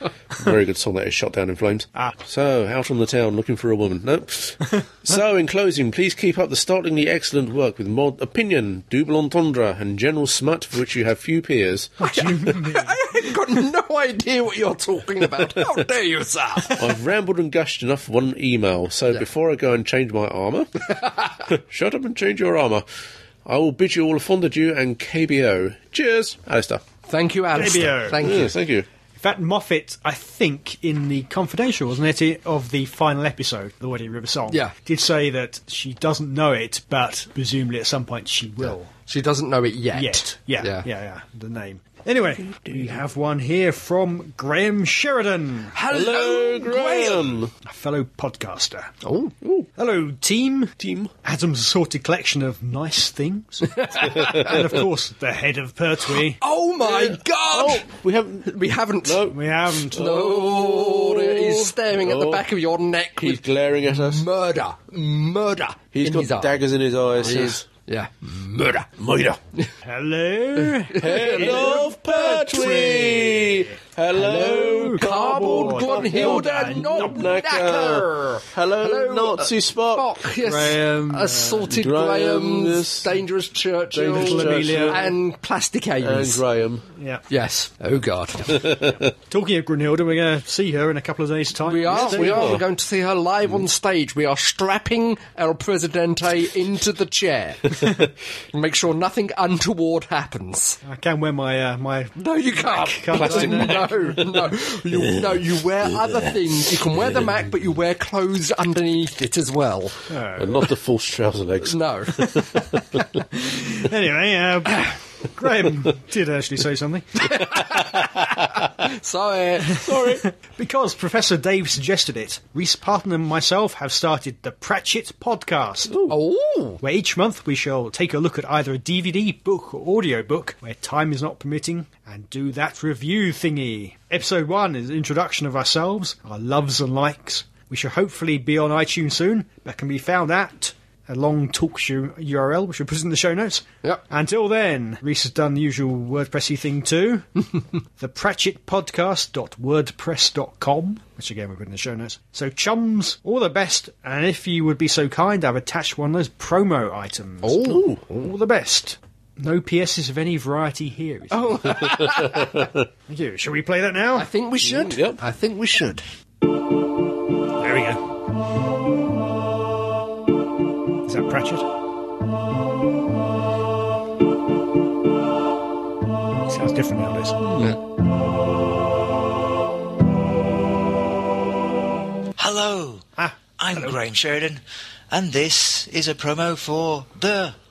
Very good song that is shot down in flames. Ah. So, out on the town looking for a woman. Nope. so, in closing, please keep up the startlingly excellent work with mod opinion, double entendre, and general smut for which you have few peers. Oh, I've got no idea what you're talking about. How dare you, sir? I've rambled and gushed enough for one email, so before I go and change my armour, shut up and change your armour. I will bid you all a fond adieu and KBO. Cheers, Alistair. Thank you, Alistair. JBO. Thank you. Yes, thank you. In fact, Moffat, I think, in the confidential, wasn't it, of the final episode, The Wedding River Song, Yeah. did say that she doesn't know it, but presumably at some point she will. She doesn't know it yet. Yet. Yeah, yeah, yeah, the name. Anyway, we have one here from Graham Sheridan, Hello, Graham. a fellow podcaster. Oh, Hello, team. Team. Adam's assorted collection of nice things. and of course, the head of Pertwee. oh my God! Oh, We haven't. We haven't. No. We haven't. Oh, he's staring at the Oh. back of your neck He's with glaring at us. murder, murder. He's in his got eye. daggers in his eyes. Yes. Yeah. Murder. Murder. Hello. Hello, Pertwee. Hello, Cardboard Glonhilda Glonhilda Knobknacker. Hello, Nazi Spock. uh, Spock, yes. Graham, uh, Assaulted Graham, Oh, Graham's, yes. Dangerous Churchill, Dangerous Little Amelia. and Plastic And Amy's. Graham. yeah. yes. Oh, God. Talking of Grenilda, we're going to see her in a couple of days' time. We are, we are. are. We're going to see her live on stage. We are strapping El Presidente into the chair. Make sure nothing untoward happens. I can wear my uh, my. No, you can't. Plastic no, no. You, no, you wear other things. You can wear the Mac, but you wear clothes underneath it as well. And not the false trouser legs. No. Anyway, uh, Graham did actually say something uh, Sorry. because Professor Dave suggested it. Reese Parton and myself have started the Pratchett podcast. Oh. where each month we shall take a look at either a DVD, book, or audiobook where time is not permitting and do that review thingy. Episode 1 is an introduction of ourselves, our loves and likes. We shall hopefully be on iTunes soon, but can be found at a long talk show URL, which we'll put in the show notes. Yep. Until then, Reese has done the usual WordPressy thing too. the pratchettpodcast.wordpress.com, which again we'll put in the show notes. So, chums, all the best. And if you would be so kind, I've attached one of those promo items. Oh. All the best. No PSs of any variety here. Oh. Thank you. Shall we play that now? I think we should. yep. I think we should. There we go. Is that Pratchett? Sounds different nowadays. Hello, Ah, I'm Graham Sheridan, and this is a promo for the